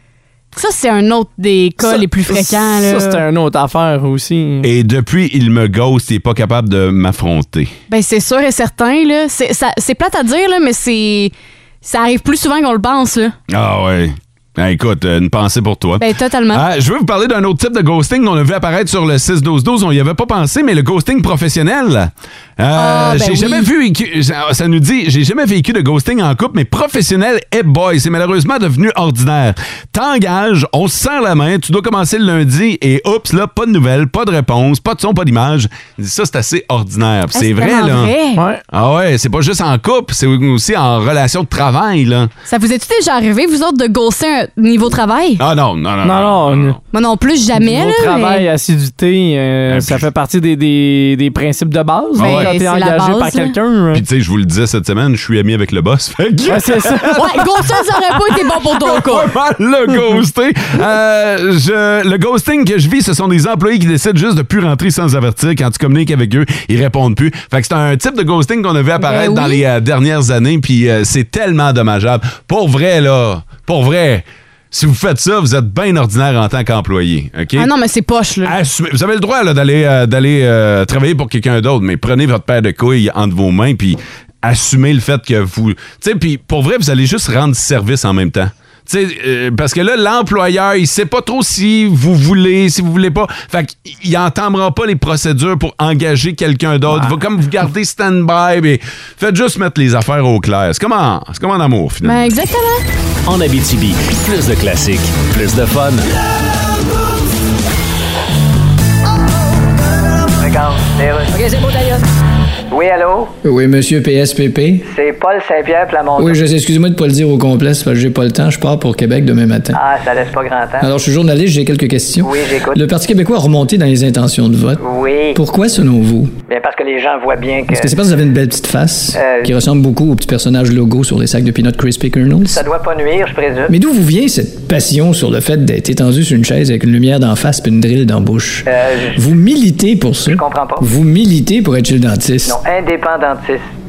ça, c'est un autre des cas les plus fréquents, là. Ça, c'est une autre affaire aussi. Et depuis, il me ghost, il n'est pas capable de m'affronter. Ben, c'est sûr et certain, là. C'est, ça- c'est plate à dire, là, mais c'est. Ça arrive plus souvent qu'on le pense, là. Ah ouais. Ben, écoute, euh, une pensée pour toi. Ben, totalement. Ah, je veux vous parler d'un autre type de ghosting qu'on a vu apparaître sur le 6-12-12. On y avait pas pensé, mais le ghosting professionnel. Euh, Ah, ben j'ai oui. jamais vu. Ça ça nous dit, j'ai jamais vécu de ghosting en couple, mais professionnel, et boy, c'est malheureusement devenu ordinaire. T'engages, on se serre la main, tu dois commencer le lundi et oups, là, pas de nouvelles, pas de réponse, pas de son, pas d'image. Ça, c'est assez ordinaire. Puis Ah, c'est vrai, vraiment là. vrai. Ouais. Ah ouais, c'est pas juste en couple, c'est aussi en relation de travail, là. Ça vous est-tu déjà arrivé, vous autres, de gosser un niveau travail? Ah non, non, non. Non, non, on- Moi non plus, jamais, Niveau là. travail, mais- assiduité, euh, Ben, ça puis- fait partie des, des, des principes de base. Ben, hein, Quand c'est t'es la engagé base, là. par quelqu'un. Puis tu sais, je vous le disais cette semaine, je suis ami avec le boss. Fait que- Ouais, c'est ça. Ouais, gosser, ça aurait pas été bon pour ton cas. Pas mal le ghosté. Euh, je- le ghosting que je vis, ce sont des employés qui décident juste de plus rentrer sans avertir. Quand tu communiques avec eux, ils répondent plus. Fait que c'est un type de ghosting qu'on a vu apparaître Ben oui. dans les euh, dernières années, puis euh, c'est tellement dommageable. Pour vrai, là, pour vrai, si vous faites ça, vous êtes bien ordinaire en tant qu'employé, OK? Ah non, mais c'est poche, là. Assumez- Vous avez le droit là, d'aller euh, d'aller euh, travailler pour quelqu'un d'autre, mais prenez votre paire de couilles entre vos mains puis assumez le fait que vous. Tu sais, puis pour vrai, vous allez juste rendre service en même temps. Tu sais, euh, parce que là, l'employeur, il sait pas trop si vous voulez, si vous voulez pas. Fait qu'il n'entamera pas les procédures pour engager quelqu'un d'autre. Il va comme vous garder stand-by, mais faites juste mettre les affaires au clair. C'est comme en, c'est comme en amour, Ben, finalement. exactement. En Abitibi, plus de classiques, plus de fun. Oui, allô? Oui, monsieur PSPP. C'est Paul Saint-Pierre Plamondon. Oui, je sais, excusez-moi de pas le dire au complet, c'est parce que j'ai pas le temps. Je pars pour Québec demain matin. Ah, ça laisse pas grand temps. Alors, je suis journaliste, j'ai quelques questions. Oui, j'écoute. Le Parti québécois a remonté dans les intentions de vote. Oui. Pourquoi, selon vous? Bien, parce que les gens voient bien que Est-ce que c'est parce que vous avez une belle petite face Euh, qui ressemble beaucoup au petit personnage logo sur les sacs de peanut crispy kernels? ça doit pas nuire, je présume. Mais d'où vous vient cette passion sur le fait d'être étendu sur une chaise avec une lumière d'en face puis une drille dans la bouche? Euh, je- Vous militez pour ça? Je comprends pas. Vous militez pour être chez le dentiste? Non, indépendantiste,